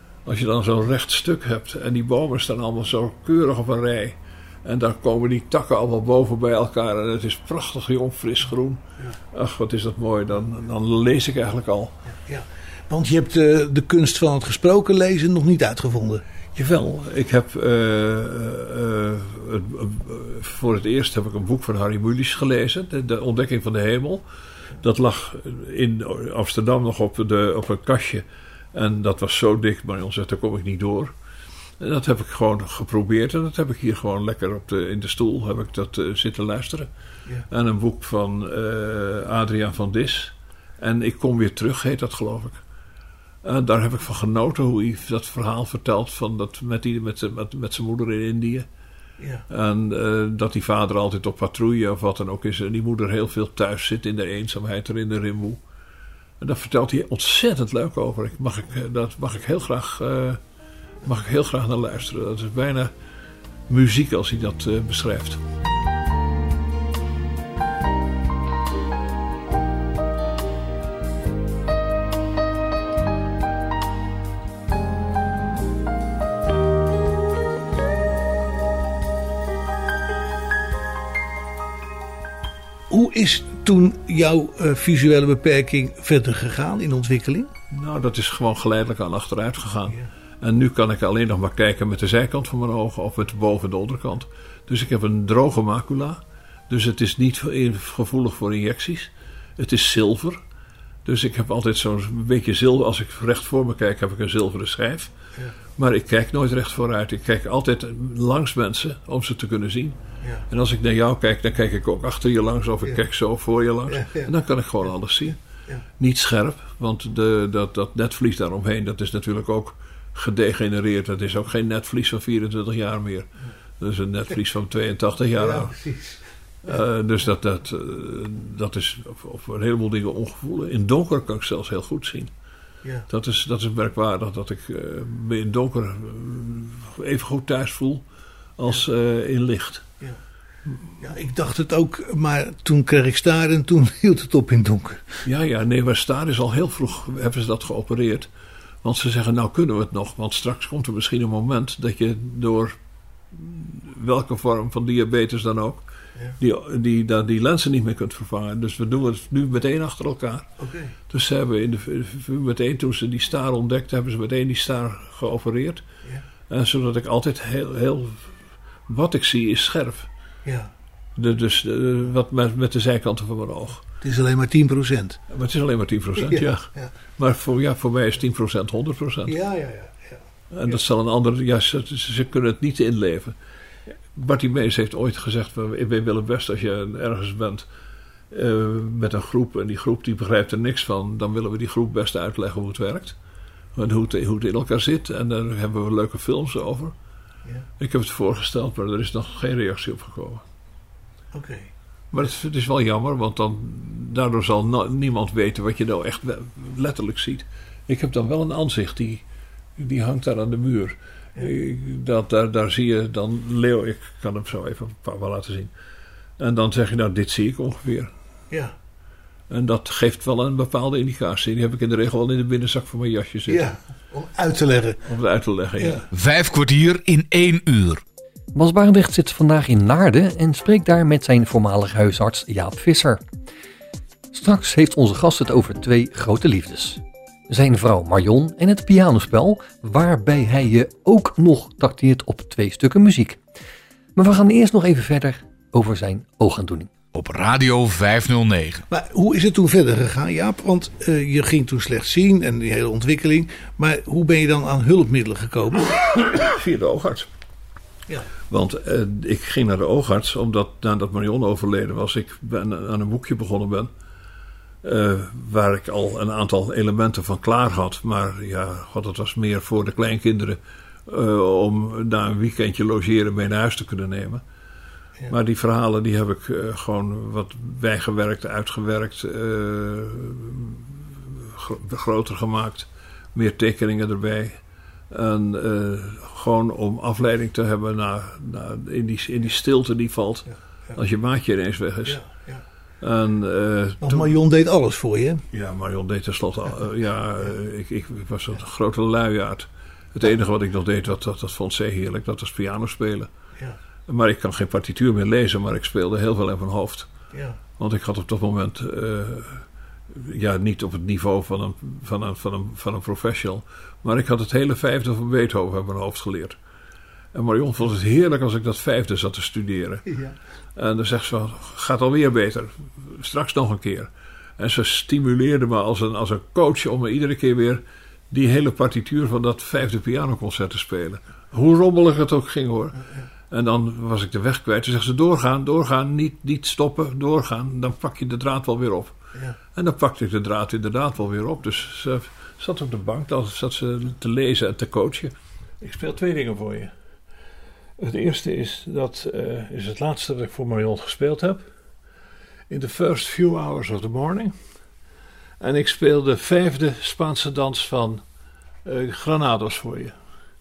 Als je dan zo'n recht stuk hebt en die bomen staan allemaal zo keurig op een rij. En dan komen die takken allemaal boven bij elkaar en het is prachtig jong, fris groen. Ach, wat is dat mooi. Dan, dan lees ik eigenlijk al. ja. Want je hebt eh, de kunst van het gesproken lezen nog niet uitgevonden. Jawel, ik heb eh, eh, eh, voor het eerst heb ik een boek van Harry Mulisch gelezen, de, de Ontdekking van de Hemel. Dat lag in Amsterdam nog op, de, op een kastje. En dat was zo dik, maar zegt, daar kom ik niet door. En dat heb ik gewoon geprobeerd. En dat heb ik hier gewoon lekker op de, in de stoel heb ik dat, zitten luisteren. Ja. En een boek van eh, Adriaan van Dis. En Ik kom weer terug, heet dat geloof ik. En daar heb ik van genoten hoe hij dat verhaal vertelt van dat met, die, met, zijn- met, met zijn moeder in Indië. Ja. En eh, dat die vader altijd op patrouille of wat dan ook is. En die moeder heel veel thuis zit in de eenzaamheid er in de rimboe. En daar vertelt hij ontzettend leuk over. Ik mag ik, eh, dat mag ik heel graag, eh, mag ik heel graag naar luisteren. Dat is bijna muziek als hij dat eh, beschrijft. Is toen jouw eh, visuele beperking verder gegaan in ontwikkeling? Nou, dat is gewoon geleidelijk aan achteruit gegaan. En nu kan ik alleen nog maar kijken met de zijkant van mijn ogen of met de boven- en de onderkant. Dus ik heb een droge macula. Dus het is niet gevoelig voor injecties. Het is zilver. Dus ik heb altijd zo'n beetje zilver. Als ik recht voor me kijk, heb ik een zilveren schijf. Maar ik kijk nooit recht vooruit. Ik kijk altijd langs mensen om ze te kunnen zien. Ja. En als ik naar jou kijk, dan kijk ik ook achter je langs of ik Ja. kijk zo voor je langs. Ja. En dan kan ik gewoon alles zien. Ja. Niet scherp, want de, dat, dat netvlies daaromheen, dat is natuurlijk ook gedegenereerd. Dat is ook geen netvlies van 24 jaar meer. Dat is een netvlies van 82 jaar oud. precies. Eh, dus dat, dat, eh, dat is op, op een heleboel dingen ongevoelig. In donker kan ik zelfs heel goed zien. Ja. Dat is, dat is merkwaardig dat ik eh, me in donker eh, even goed thuis voel als eh, in licht. Ja, ik dacht het ook, maar toen kreeg ik staar en toen hield het op in donker. Ja, ja, nee, maar Staar is al heel vroeg, hebben ze dat geopereerd. Want ze zeggen, nou kunnen we het nog. Want straks komt er misschien een moment dat je door welke vorm van diabetes dan ook... Die, die, die, die lenzen niet meer kunt vervangen. Dus we doen het nu meteen achter elkaar. Oké. Dus ze hebben in de, meteen, toen ze die staar ontdekten, hebben ze meteen die staar geopereerd. En zodat ik altijd heel, heel... Wat ik zie is scherp. Ja. De, dus eh, wat met, met de zijkanten van mijn oog. Het is alleen maar 10 procent. Maar het is alleen maar 10%, ja. Ja. Maar voor, ja, voor mij is 10% 100%. Ja, ja, ja. ja. En dat zal een ander... Ja, ze, ze kunnen het niet inleven. Bartie Mees heeft ooit gezegd... van, Ik wil het best als je ergens bent... eh, met een groep... en die groep die begrijpt er niks van... dan willen we die groep best uitleggen hoe het werkt. En hoe het, hoe het in elkaar zit. En daar hebben we leuke films over. Ja. Ik heb het voorgesteld... maar er is nog geen reactie op gekomen. Oké. Maar het, het is wel jammer, want dan, daardoor zal no- niemand weten wat je nou echt we- letterlijk ziet. Ik heb dan wel een aanzicht, die, die hangt daar aan de muur. Dat, daar, daar zie je dan Leo, ik kan hem zo even een paar wel laten zien. En dan zeg je, nou, dit zie ik ongeveer. Ja. En dat geeft wel een bepaalde indicatie. Die heb ik in de regel wel in de binnenzak van mijn jasje zitten. ja. Om uit te leggen. Om het uit te leggen, ja. Ja. Vijf kwartier in één uur. Bas Barendrecht zit vandaag in Naarden en spreekt daar met zijn voormalige huisarts Jaap Visser. Straks heeft onze gast het over twee grote liefdes. Zijn vrouw Marion en het pianospel, waarbij hij je ook nog tacteert op twee stukken muziek. Maar we gaan eerst nog even verder over zijn oogaandoening. Op Radio 509. Maar hoe is het toen verder gegaan, Jaap? Want eh, je ging toen slecht zien en die hele ontwikkeling. Maar hoe ben je dan aan hulpmiddelen gekomen? Via de oogarts. Ja. Want eh, ik ging naar de oogarts omdat nadat Marion overleden was, ik ben aan een boekje begonnen ben. Eh, waar ik al een aantal elementen van klaar had. Maar ja, god, dat was meer voor de kleinkinderen. eh, om daar een weekendje logeren mee naar huis te kunnen nemen. Ja. Maar die verhalen die heb ik eh, gewoon wat bijgewerkt, uitgewerkt, gro- groter gemaakt, meer tekeningen erbij. En gewoon om afleiding te hebben naar, naar, in, die, in die stilte die valt Ja, ja. als je maatje ineens weg is. En, eh, Want Marion deed alles voor je. ja, Marion deed tenslotte eh, ja, eh, ik, ik, ik was een grote luiaard. Het enige wat ik nog deed, dat, dat, dat vond zij heerlijk, dat was piano spelen. Ja, Maar ik kan geen partituur meer lezen, maar ik speelde heel veel in mijn hoofd. ja. Want ik had op dat moment, eh, ja, niet op het niveau van een, van, een, van, een, van een professional, maar ik had het hele vijfde van Beethoven uit mijn hoofd geleerd. En Marion vond het heerlijk als ik dat vijfde zat te studeren. ja. En dan zegt ze van, gaat alweer beter. Straks nog een keer. En ze stimuleerde me als een, als een coach om me iedere keer weer die hele partituur van dat vijfde pianoconcert te spelen. Hoe rommelig het ook ging hoor. En dan was ik de weg kwijt. Toen zegt ze doorgaan, doorgaan, niet, niet stoppen, doorgaan. Dan pak je de draad wel weer op. Ja. En dan pakte ik de draad inderdaad wel weer op. Dus ze zat op de bank, dan zat ze te lezen en te coachen. Ik speel twee dingen voor je. Het eerste is, dat eh, is het laatste dat ik voor Marion gespeeld heb. In the first few hours of the morning. En ik speel de vijfde Spaanse dans van eh, Granados voor je.